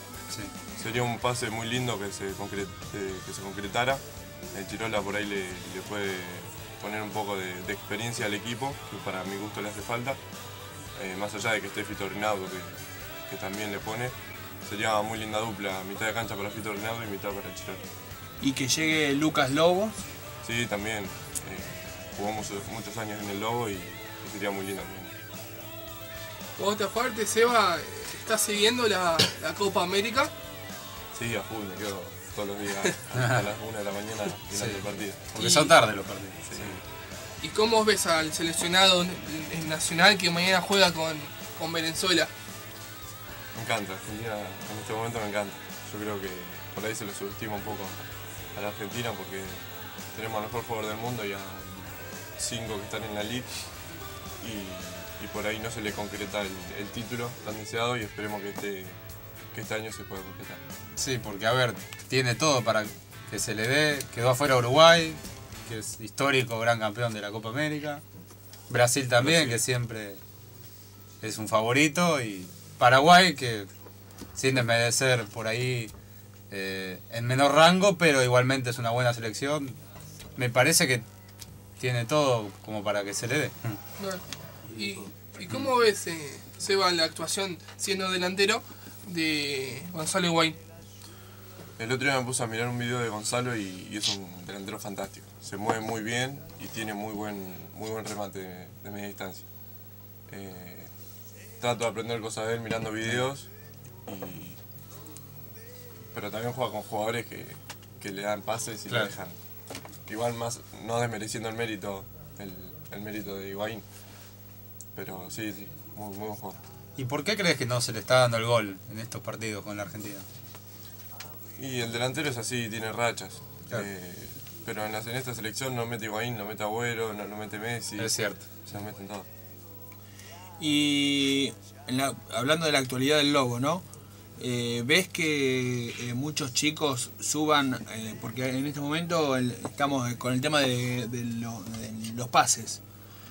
Sí. Sería un pase muy lindo que se, concre- eh, que se concretara. El Chirola por ahí le, le puede poner un poco de, de experiencia al equipo, que para mi gusto le hace falta. Eh, más allá de que esté Fito Rinaldo, que, que también le pone. Sería muy linda dupla, mitad de cancha para Fito Rinaldo y mitad para el Chirola. Y que llegue Lucas Lobos. Sí, también eh, jugó muchos, años en el Lobo y, y sería muy lindo también. Por otra parte, Seba, está siguiendo la, la Copa América. Sí, a full, me quedo todos los días a las 1 de la mañana mirando el partido. Porque Y- son tarde los partidos. ¿Y cómo ves al seleccionado nacional que mañana juega con, con Venezuela? Me encanta, Argentina en este momento me encanta. yo creo que por ahí se lo subestima un poco a la Argentina porque tenemos al mejor jugador del mundo y a cinco que están en la League y, y por ahí no se le concreta el, el título tan deseado y esperemos que este, que este año se pueda concretar. Sí, porque a ver, tiene todo para que se le dé. Quedó afuera Uruguay, que es histórico, gran campeón de la Copa América. Brasil también, que siempre es un favorito. Y Paraguay, que sin desmerecer por ahí eh, en menor rango, pero igualmente es una buena selección. Me parece que tiene todo como para que se le dé. ¿Y, y cómo ves, eh, Seba, la actuación siendo delantero de Gonzalo Higuaín? El otro día me puse a mirar un video de Gonzalo y, y es un delantero fantástico. Se mueve muy bien y tiene muy buen, muy buen remate de, de media distancia. Eh, trato de aprender cosas de él mirando videos, y, pero también juega con jugadores que, que le dan pases y Claro. le dejan. Igual más, no desmereciendo el mérito, el, el mérito de Higuaín. Pero sí, sí, muy, muy buen jugador. ¿Y por qué crees que no se le está dando el gol en estos partidos con la Argentina? Y el delantero es así, tiene rachas. Claro. Eh, pero en, la, en esta selección no mete Higuaín, no mete Agüero, no, no mete Messi. Es cierto. Se lo meten todos. Y en la- hablando de la actualidad del Lobo, ¿no? Eh, ¿Ves que eh, muchos chicos suban, eh, porque en este momento el- estamos con el tema de, de lo- de los pases,